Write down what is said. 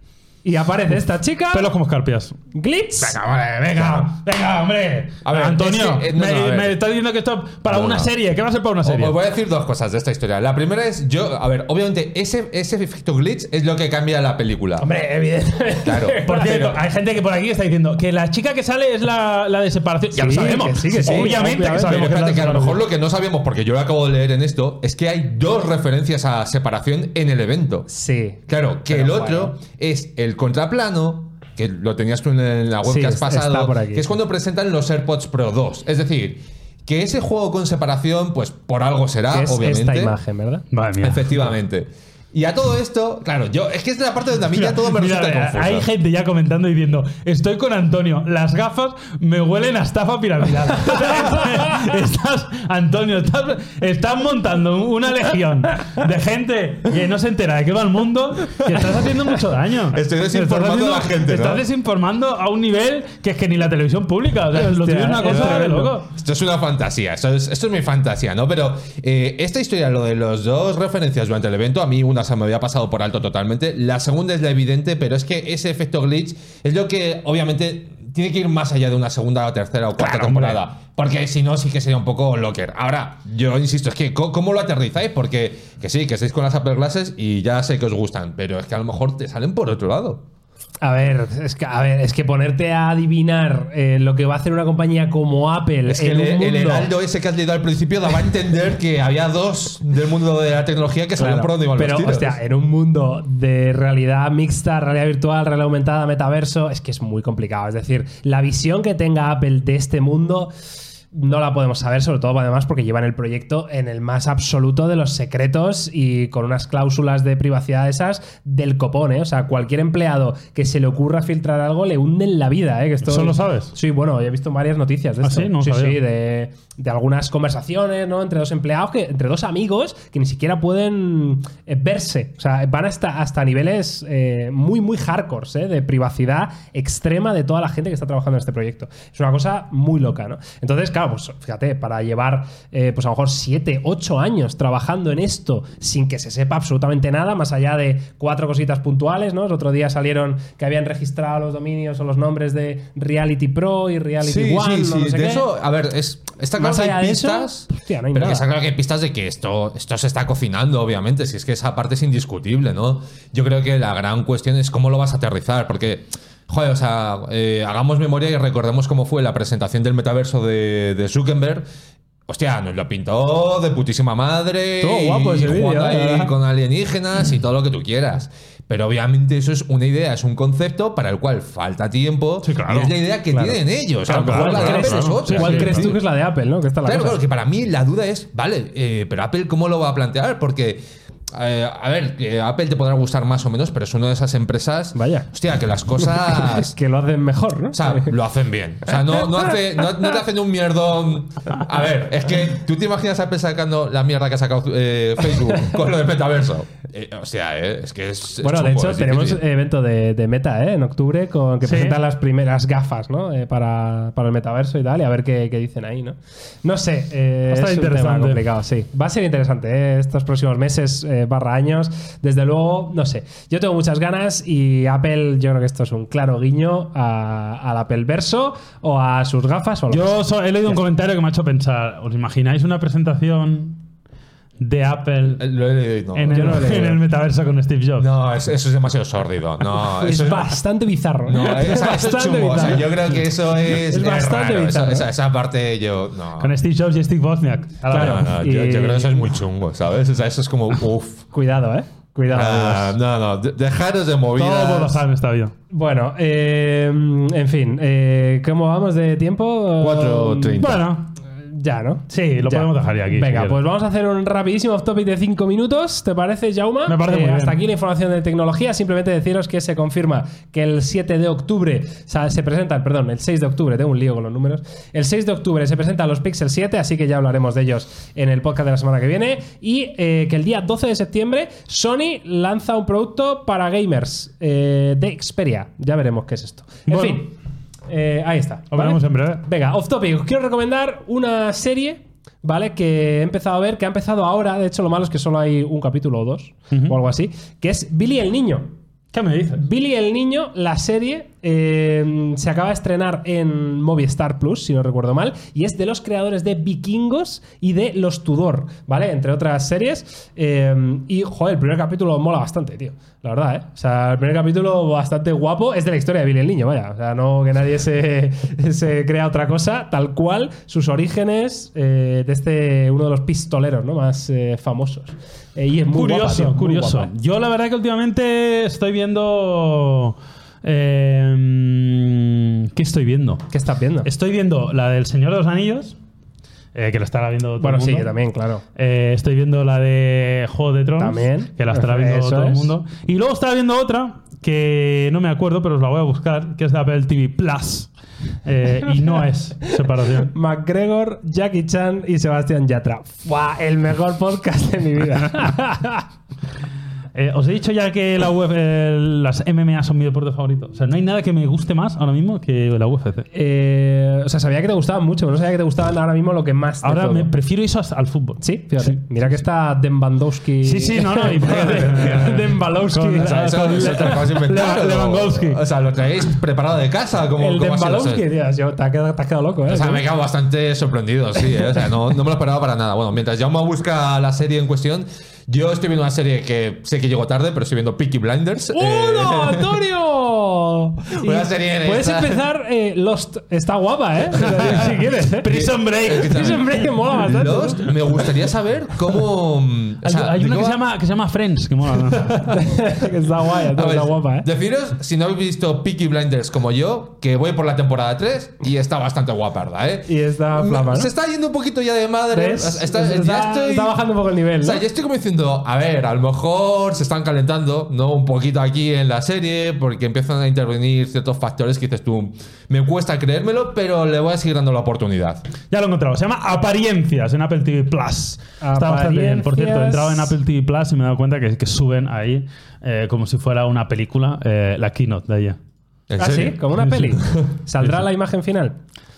Y aparece esta chica. Pelos como escarpias. Glitz. Venga, vale, venga, venga, hombre. A ver, Antonio, es que, eh, no, me, no, a ver. me está diciendo que esto es para No, una no. serie. ¿Qué va a ser para una serie? Os voy a decir dos cosas de esta historia. La primera es, yo, a ver, obviamente ese, ese efecto glitch es lo que cambia la película. Hombre, evidentemente. Claro. Por cierto, hay gente que por aquí está diciendo que la chica que sale es la, la de separación. ya lo sabemos. que sí, que sí, obviamente, que obviamente. sabemos Pero que la espérate, que a lo mejor lo que no sabíamos, porque yo lo acabo de leer en esto, es que hay dos referencias a separación en el evento. Sí. Claro, que Pero el otro bueno. es el contraplano, que lo tenías tú en la web Sí, que has pasado, por aquí, que es cuando presentan los AirPods Pro 2. Es decir, que ese juego con separación, pues por algo será, Que es obviamente. esta imagen, ¿verdad? Madre mía. Efectivamente. Y a todo esto, claro, yo es que es de la parte donde a mí ya todo me Mira, resulta eh, confuso. hay gente ya comentando y diciendo, estoy con Antonio, las gafas me huelen a estafa piramidal. estás, Antonio, estás, estás montando una legión de gente que no se entera de qué va el mundo, que estás haciendo mucho daño. Estoy Estás desinformando a la gente, Estás ¿no? desinformando a un nivel que es que ni la televisión pública. O sea, lo Hostia, tuyo es una cosa de loco. Esto es una fantasía, esto es, esto es mi fantasía, ¿no? Pero eh, esta historia, lo de los dos referencias durante el evento, a mí una se me había pasado por alto totalmente. La segunda es la evidente, pero es que ese efecto glitch es lo que obviamente tiene que ir más allá de una segunda o tercera o cuarta Claro, hombre. temporada. Porque si no, sí que sería un poco locker. Ahora, yo insisto, es que ¿cómo, lo aterrizáis? Porque que sí, que estáis con las Apple Glasses y ya sé que os gustan, pero es que a lo mejor te salen por otro lado. A ver, es que, a ver, es que ponerte a adivinar eh, lo que va a hacer una compañía como Apple Es que en el, un el mundo- heraldo ese que has leído al principio daba a entender que había dos del mundo de la tecnología que sabían Claro, por dónde iban pero, los tiros. hostia, en un mundo de realidad mixta, realidad virtual, realidad aumentada, metaverso, es que es muy complicado. Es decir, la visión que tenga Apple de este mundo no la podemos saber, sobre todo además porque llevan el proyecto en el más absoluto de los secretos y con unas cláusulas de privacidad esas del copón, ¿eh? O sea, cualquier empleado que se le ocurra filtrar algo le hunden la vida, ¿eh? Que esto, ¿Eso lo sabes? Sí, bueno, he visto varias noticias de ¿Ah, esto. sí? No sí, sabía. sí, de, de algunas conversaciones, ¿no? Entre dos empleados, que, entre dos amigos que ni siquiera pueden eh, verse. O sea, van hasta, hasta niveles eh, muy, muy hardcore, ¿eh? De privacidad extrema de toda la gente que está trabajando en este proyecto. Es una cosa muy loca, ¿no? Entonces, claro, pues fíjate, para llevar, eh, pues a lo mejor 7, 8 años trabajando en esto sin que se sepa absolutamente nada, más allá de cuatro cositas puntuales, ¿no? El otro día salieron que habían registrado los dominios o los nombres de Reality Pro y Reality Sí, One, sí, sí. no sé de qué. eso, a ver, es, está claro Más que hay de eso, pistas. hostia, no hay pero nada. que está claro que hay pistas de que esto, esto se está cocinando, obviamente. Si es que esa parte es indiscutible, ¿no? Yo creo que la gran cuestión es cómo lo vas a aterrizar. Porque, joder, o sea, eh, hagamos memoria y recordemos cómo fue la presentación del metaverso de, de Zuckerberg. Hostia, nos lo pintó de putísima madre. Todo y guapo ese la verdad. con alienígenas y todo lo que tú quieras. Pero obviamente eso es una idea, es un concepto para el cual falta tiempo. Sí, claro. Y es la idea que Claro. tienen ellos. a lo Claro, mejor la de claro, Apple claro. es otra. ¿Cuál Sí, crees sí. tú que es la de Apple, no? Que está la Claro, cosa. claro, que para mí la duda es, vale, eh, pero Apple ¿cómo lo va a plantear? Porque, eh, a ver, que Apple te podrá gustar más o menos, pero es una de esas empresas, Vaya. hostia, que las cosas... que lo hacen mejor, ¿no? O sea, lo hacen bien. O sea, no, no, hace- no- no te hacen un mierdón. A ver, es que tú te imaginas a Apple sacando la mierda que ha sacado eh, Facebook con lo del metaverso. Eh, o sea, eh, es que es. Bueno, de hecho, tenemos difícil. evento de, de Meta ¿eh? en octubre con que Sí. presentan las primeras gafas ¿no? Eh, para, para el metaverso y tal, y a ver qué, qué dicen ahí. ¿no? No sé, eh, Va a estar es un tema interesante. complicado, sí. Va a ser interesante ¿eh? estos próximos meses eh, barra años. Desde luego, no sé. Yo tengo muchas ganas y Apple, yo creo que esto es un claro guiño a- al Apple Verso o a sus gafas o a Yo so- he leído un comentario que me ha hecho pensar. ¿Os imagináis una presentación de Apple Eh, Lo he leído. en, no. el, yo no lo he leído. en el metaverso con Steve Jobs. No, es- eso es demasiado sórdido. No, es eso es bastante bizarro. No, esa- eso es bastante chungo. O sea, bizarro. yo creo que eso es. Es bastante raro. Esa, bizarro. esa- esa parte yo. No. Con Steve Jobs y Steve Wozniak. a la Claro. vez. No, no, yo, Y- yo creo que eso es muy chungo, ¿sabes? O sea, eso es como. Uff. Cuidado, eh. Cuidado. Ah, no, no, de- dejaros de movidas. Todo puedo pasar en esta vida. Bueno, eh, en fin, eh, ¿cómo vamos de tiempo? 4:30. Bueno, Ya, ¿no? Sí, lo Ya. podemos dejar ya aquí, Venga, pues vamos a hacer un rapidísimo off topic de 5 minutos. ¿Te parece, Jauma? Me parece muy Hasta bien. aquí la información de tecnología. Simplemente deciros que se confirma que el 7 de octubre, o sea, se presentan, perdón, el 6 de octubre, tengo un lío con los números. El 6 de octubre se presentan los Pixel 7, así que ya hablaremos de ellos en el podcast de la semana que viene. Y eh, que el día 12 de septiembre Sony lanza un producto para gamers eh, de Xperia. Ya veremos qué es esto. En Bueno. fin, eh, ahí está. Veremos en breve. Venga, off topic. Os quiero recomendar una serie, ¿vale? Que he empezado a ver, que ha empezado ahora. De hecho, lo malo es que solo hay un capítulo o dos, o algo así. Que es Billy el Niño. ¿Qué me dices? Billy el Niño, la serie, eh, se acaba de estrenar en Movistar Plus, si no recuerdo mal, y es de los creadores de Vikingos y de Los Tudor, ¿vale? Entre otras series. Eh, y, joder, el primer capítulo mola bastante, tío. La verdad, ¿eh? O sea, el primer capítulo bastante guapo es de la historia de Billy el Niño, vaya. O sea, no que nadie se, se crea otra cosa, tal cual, sus orígenes eh, de este, uno de los pistoleros, ¿no? Más eh, famosos. Eh, y es muy guapa, curioso, muy curioso. guapa. Yo la verdad que últimamente estoy viendo... eh, ¿Qué estoy viendo? ¿Qué estás viendo? Estoy viendo la del Señor de los Anillos, eh, que la estará viendo todo Bueno, el sí, mundo. yo también, claro. Eh, estoy viendo la de Juego de Tronos, También. que la estará viendo Eso todo el mundo. Y luego estaba viendo otra que no me acuerdo, pero os la voy a buscar, que es de Apple TV Plus. Eh, y no es separación. McGregor, Jackie Chan y Sebastián Yatra. ¡Fua! El mejor podcast de mi vida. Eh, os he dicho ya que la web, eh, las MMA son mi deporte favorito. O sea, no hay nada que me guste más ahora mismo que la UFC. Eh, o sea, sabía que te gustaban mucho, pero no sabía que te gustaban ahora mismo lo que más. de Ahora todo. me prefiero eso al fútbol. Sí, fíjate. Mira que está Dembandowski. Sí, sí, no, no. y- Dembalowski. O sea, eso, Con- eso te lo. Lewandowski. O sea, lo traéis preparado de casa. Como, El sé. tío. yo- Te has quedado, te has quedado loco, ¿eh? O sea, me he quedado bastante sorprendido, sí. ¿eh? O sea, no, no me lo esperaba para nada. Bueno, mientras Jaume busca la serie en cuestión, yo estoy viendo una serie que sé que llegó tarde, pero estoy viendo Peaky Blinders. ¡Uno, Eh, Antonio! Una serie de Puedes esta- empezar eh, Lost. Está guapa, ¿eh? si quieres, ¿eh? Prison Break. Prison Break mola bastante. Lost, me gustaría saber cómo. mm, o Hay, sea, hay una que se, llama, que se llama Friends, que mola. ¿no? que está guay, está ver, guapa, ¿eh? Deciros, si no habéis visto Peaky Blinders como yo, que voy por la temporada 3 y está bastante guaparda, ¿eh? Y está flama, ¿no? Se está yendo un poquito ya de madre. ¿Ves? Está, está, ya estoy- está bajando un poco el nivel, O sea, ya estoy como diciendo, a ver, a lo mejor se están calentando, ¿no? Un poquito aquí en la serie, porque empiezan a intervenir ciertos factores que dices tú, me cuesta creérmelo, pero le voy a seguir dando la oportunidad. Ya lo he encontrado. Se llama Apariencias en Apple TV Plus. Está bastante bien. Por cierto, he entrado en Apple TV Plus y me he dado cuenta que, que suben ahí eh, como si fuera una película eh, la keynote de ella. ¿En ¿Ah, serio? sí? Como una peli. ¿Saldrá la imagen final?